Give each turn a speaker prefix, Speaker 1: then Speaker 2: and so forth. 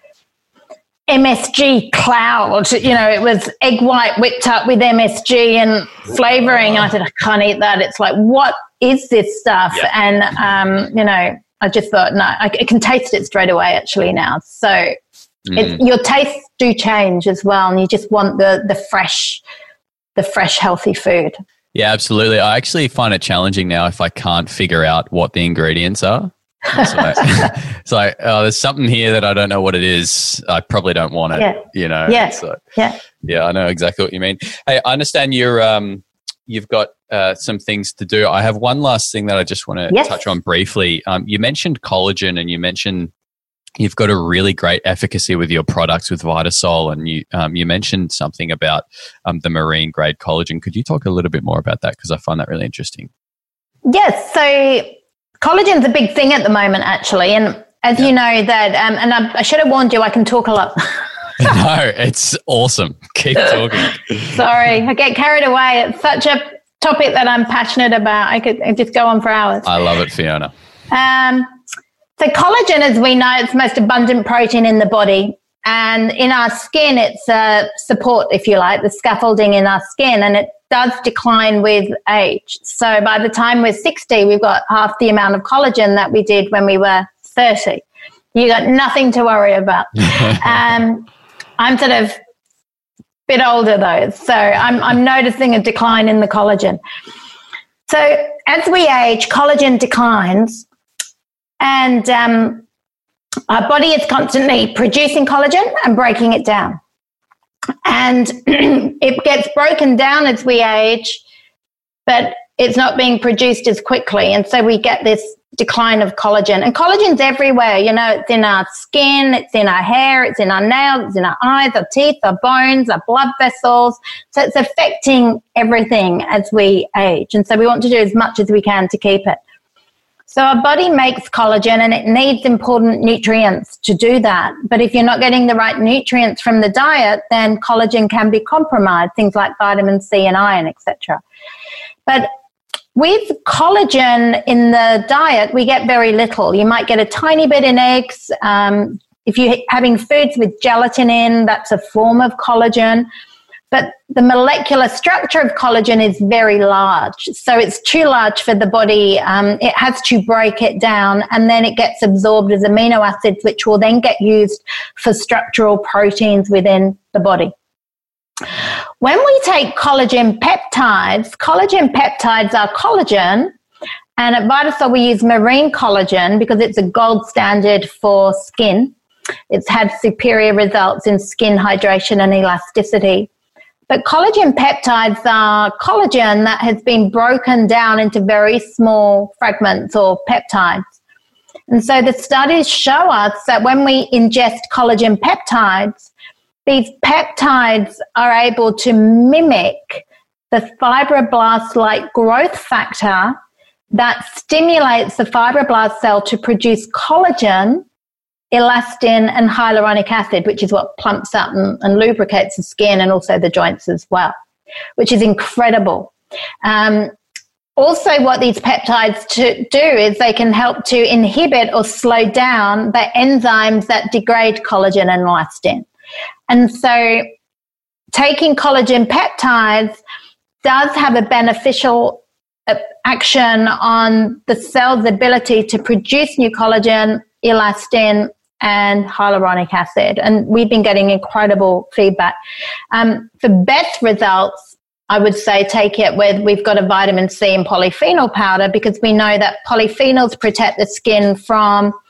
Speaker 1: MSG cloud. You know, it was egg white whipped up with MSG and flavoring. And I said, I can't eat that. It's like, what is this stuff? Yeah. And, um, you know, I just thought, no, I, I, can taste it straight away actually now. So mm. it, your tastes do change as well. And you just want the, the fresh, the fresh, healthy food.
Speaker 2: Yeah, absolutely. I actually find it challenging now if I can't figure out what the ingredients are. It's like, it's like oh, there's something here that I don't know what it is. I probably don't want it. Yeah. You know.
Speaker 1: Yeah. So, yeah.
Speaker 2: Yeah, I know exactly what you mean. Hey, I understand you're um you've got uh, some things to do. I have one last thing that I just want to yes. touch on briefly. Um, you mentioned collagen and you mentioned you've got a really great efficacy with your products with Vitasol, and you um, you mentioned something about um, the marine grade collagen. Could you talk a little bit more about that because I find that really interesting.
Speaker 1: Yes, so collagen's a big thing at the moment, actually, and as yeah. you know that, um, and I, I, should have warned you, I can talk a lot.
Speaker 2: no, it's awesome. Keep talking.
Speaker 1: Sorry, I get carried away. It's such a topic that I'm passionate about. I could just go on for hours.
Speaker 2: I love it, Fiona.
Speaker 1: Um, so, collagen, as we know, it's the most abundant protein in the body. And in our skin, it's a support, if you like, the scaffolding in our skin, and it does decline with age. So, by the time we're 60, we've got half the amount of collagen that we did when we were 30. You got nothing to worry about. um, I'm sort of a bit older though, so I'm, I'm noticing a decline in the collagen. So, as we age, collagen declines and um, our body is constantly producing collagen and breaking it down. And it gets broken down as we age, but it's not being produced as quickly. And so we get this decline of collagen. And collagen's everywhere. You know, it's in our skin, it's in our hair, it's in our nails, it's in our eyes, our teeth, our bones, our blood vessels. So it's affecting everything as we age. And so we want to do as much as we can to keep it. So our body makes collagen and it needs important nutrients to do that. But if you're not getting the right nutrients from the diet, then collagen can be compromised, things like vitamin C and iron, etc. But with collagen in the diet, we get very little. You might get a tiny bit in eggs. Um, if you're having foods with gelatin in, that's a form of collagen. But the molecular structure of collagen is very large. So it's too large for the body. Um, it has to break it down and then it gets absorbed as amino acids, which will then get used for structural proteins within the body. When we take collagen peptides, collagen peptides are collagen, and at Vitasol we use marine collagen because it's a gold standard for skin. It's had superior results in skin hydration and elasticity. But collagen peptides are collagen that has been broken down into very small fragments or peptides. And so the studies show us that when we ingest collagen peptides, these peptides are able to mimic the fibroblast like growth factor that stimulates the fibroblast cell to produce collagen, elastin, and hyaluronic acid, which is what plumps up and, and lubricates the skin and also the joints as well, which is incredible. Um, also, what these peptides do is they can help to inhibit or slow down the enzymes that degrade collagen and elastin. And so, taking collagen peptides does have a beneficial uh, action on the cell's ability to produce new collagen, elastin, and hyaluronic acid. And we've been getting incredible feedback. Um, for best results, I would say take it with we've got a vitamin C and polyphenol powder because we know that polyphenols protect the skin from